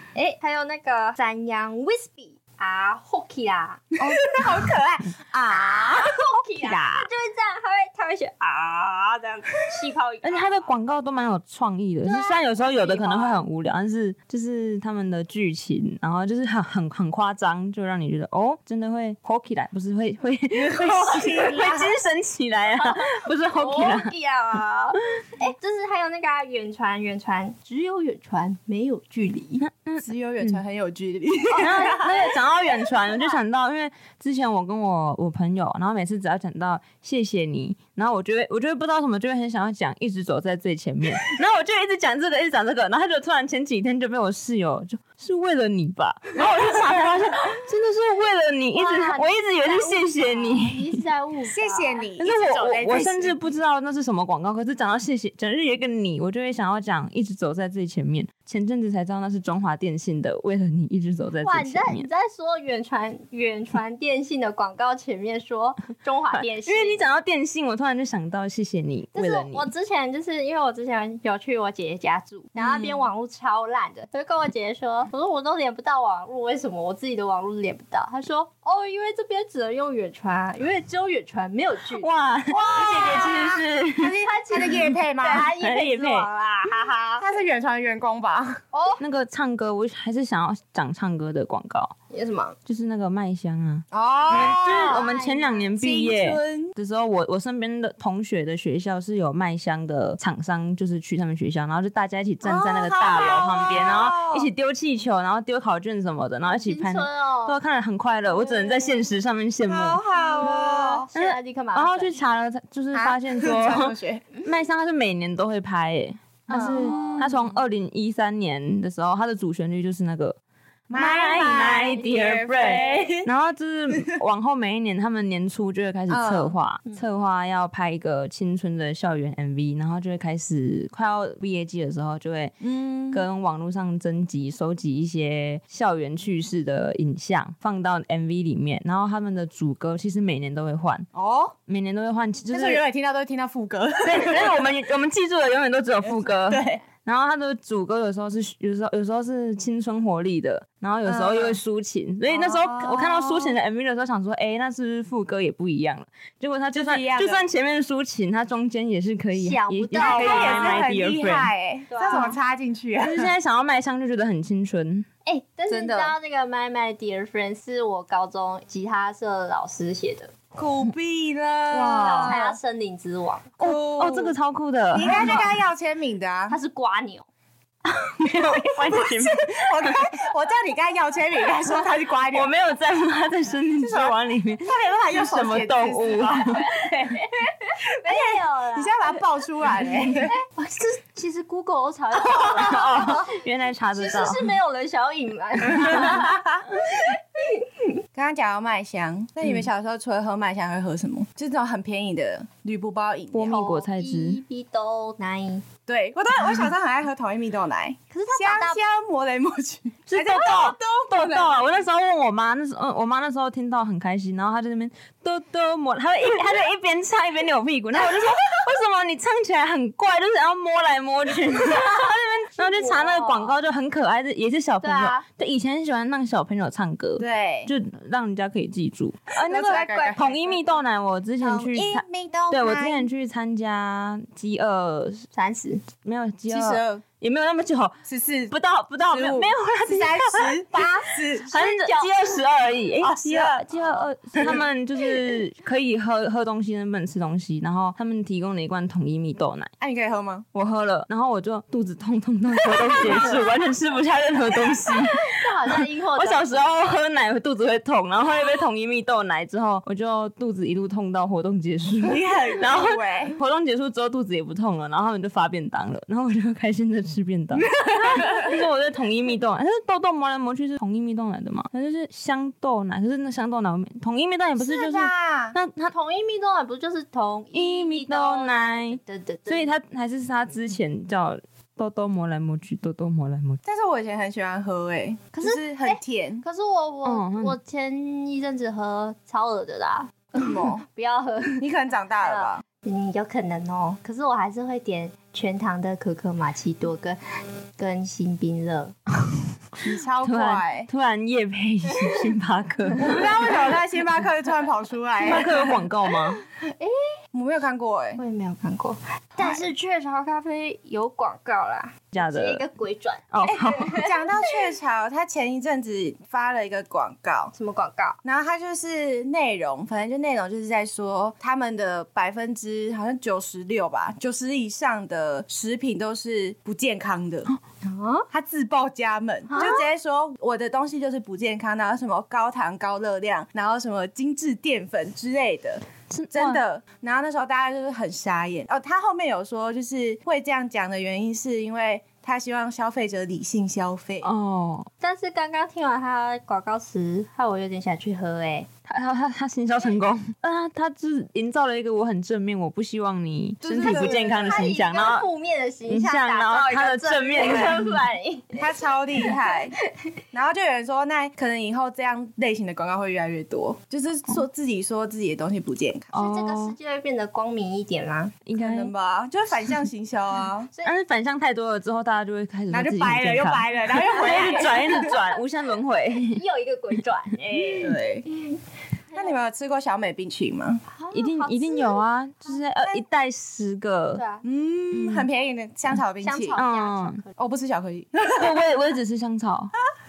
哎，还有那个山羊 Wispy 啊 h o k i 啦好可爱啊！ h o k i 啦，它就是这样，它会它会写啊这样子，气泡音。而且它的广告都蛮有创意的，虽然有时候有的可能会很无聊，但是就是他们的剧情，然后就是很很很夸张，就让你觉得哦，真的会 h o k 起来，不是会 会会起会精神起来啊，不是 h o k 起来，哦啊！ 哎，就是还有那个啊远传，远传只有远传没有距离。 只有远程很有距离。然后那个讲到远传，我就想到，因为之前我跟我我朋友，然后每次只要讲到谢谢你，然后我就会我就会不知道什么，就会很想要讲一直走在最前面，然后我就一直讲这个，一直讲这个，然后他就突然前几天就被我室友就是为了你吧，然后我就查才发现真的是为了你，一直哇我一直以为是谢谢你。你是在 误谢谢你，但是我我我甚至不知道那是什么广告，可是讲到谢谢，整日有一个你，我就会想要讲一直走在最前面。前阵子才知道那是中华电信的，为了你一直走在啊哇！最你前在面你。在说远传远传电信的广告前面说中华电信， 因为你讲到电信，我突然就想到谢谢你，就为是了你我。之前就是因为我之前有去我姐姐家住，然后那边网络超烂的，我就跟我姐姐说，我说我都连不到网络，为什么我自己的网络连不到？她说哦，因为这边只能用远传，因为只有远传没有距离。 哇，姐姐 其实是 他的夜配 吗对，她一还配夜之配王啦，哈哈。他是远传员工吧？哦，那个唱歌，我还是想要讲唱歌的广告，有什么？就是那个麦香啊，哦，就是我们前两年毕业青春的时候，我我身边的同学的学校是有麦香的厂商，就是去他们学校，然后就大家一起站在那个大楼旁边，哦然好好哦后一起丢气球，然后丢考卷什么的，然后一起青拍春那，哦，都看得很快乐。我只能在现实上面羡好慕，好哦。现在立刻马上然后去查了，嗯就是发 现说。传同学，麦香它是每年都会拍、诶，它是它从二零一三年的时候，它的主旋律就是那个 My dear friend 然后就是往后每一年，他们年初就会开始策划，策划要拍一个青春的校园 MV，然后就会开始快要毕业季的时候，就会嗯，跟网络上征集、收集一些校园趣事的影像，放到 MV 里面。然后他们的主歌其实每年都会换，哦，每年都会换，就就是是永远听到都会听到副歌，对，但是我们我们记住的永远都只有副歌。 对，然后他的主歌有时候是有时候有时候是青春活力的，然后有时候又会抒情，所以那时哦候我看到抒情的 MV 的时候，想说，哎，那是不是副歌也不一样了？结果他就算就是一样的就算前面抒情，他中间也是可以，想不也到也他可以也是很厉。害哎，对这啊怎么插进去啊就？是现在想要卖唱就觉得很青春，哎、但是你真知的道那个《My My Dear Friend》是我高中吉他社老师写的，酷毙哇哦了参加《森林之王》，哦哦，这个超酷 的你，应该就跟他要签名的啊他！是瓜牛，没有完全我 跟我叫你跟他要签名，他说他是乖 牛我，没有在乎他在《森林之王》里面他没办法用是手什么写字动物，没有啦啊 你现。在把它爆出来欸 嘞！哇这哎其实 Google 都查得 到啦，原来查得其到实。是没有人想要隐 瞒。刚刚讲到麦香，那你们小时候除了喝麦香，会喝什么？就是那种很便宜的铝箔包饮波料。蜜哦果菜汁，比都难。对，我都我小时候很爱喝桃一蜜豆奶，可是他香长大香磨来磨去，是还豆豆豆豆豆 啊！我那时候问我妈，那时候呃我妈那时候听到很开心，然后她在那边豆豆摸，她就一她就一边唱一边扭屁股，然后 我就说为什么你唱起来很怪，就是要摸来摸 去，然后她那边然后就查那个广告就很可爱，这也是小朋友对啊，对以前很喜欢让小朋友唱歌，对，哦就让人家可以记住。啊，那我知道个统一蜜豆奶，我之前去参，蜜豆对我之前去参加饥饿三十，没有饥七饿十二也没有那么久，十四、不到不到，没有15没有啦，十三、十 八、十好像是19饥饿十二而已，哎，哦饥饿饥饿二，他 们就是可以喝喝东西，能不能吃东西？然后他们提供了一罐统一蜜豆奶，那、你可以喝吗？我喝了，然后我就肚子痛痛痛，活动 结束，完全吃不下任何东西。这好像因祸 我得福。小时候喝奶肚子会痛，然后喝一杯统一蜜豆奶之后，我就肚子一路痛到活动结束。你很然后酷欸活动结束之后肚子也不痛了，然后他们就发便当了，然后我就开心的吃便当。这是我的统一蜜豆奶，但是豆豆磨来磨去是统一蜜豆奶的嘛，反正就是香豆奶，可是那香豆奶外面统一蜜豆奶不是就是吧那它同一蜜豆奶不就是同一蜜豆？奶，对对对，所以它还是它之前叫豆豆磨来磨去，豆豆磨来磨去。但是我以前很喜欢喝诶、可是就是很甜，可是我我、嗯嗯我前一阵子喝超恶的啦，什么？不要喝， 你可能长大了吧？嗯，有可能哦。可是我还是会点全糖的可可玛奇朵跟跟新冰乐，你超突快然欸、突然夜配星星巴克，我不知道为什么在星巴克突然跑出来星巴欸、克有广告吗？我没有看过哎诶、我也没有看过。但是雀巢咖啡有广告啦，假是一的个鬼转，哦，好讲到雀巢，它前一阵子发了一个广告，什么广告？然后它就是内容，反正就内容就是在说他们的百分之好像九十六吧，九十以上的食品都是不健康的。哦他自报家门，就直接说我的东西就是不健康，然后什么高糖高热量，然后什么精致淀粉之类的，是真的。然后那时候大家就是很傻眼。哦，他后面有说，就是会这样讲的原因，是因为他希望消费者理性消费。哦。但是刚刚听完他广告词，害我有点想去喝哎、他他他他行销成 功，啊，他就是营造了一个我很正面，我不希望你对对身体不健康的形象，然他以一个后负面的形形象象然后打造一他的个正面的出 来。他超厉害。然后就有人说，那可能以后这样类型的广告会越来越多，就是说自己说自己的东西不健康，所以这个世哦，界会变得光明一点吗？应可该，能吧，就是反向行销啊。但是反向太多了之后，大家就会开始然说嗯自后就己很掰了，健又康，掰了，然后又回来 一直转一直转，无限轮回。 又一个鬼转哎、对。嗯那你们有吃过小美冰淇淋吗？一定一定有啊，就是呃一袋十个对，啊，嗯，很便宜的香草冰香淇淋草。加巧嗯克力。我不吃巧克力，我我也我也只吃香草，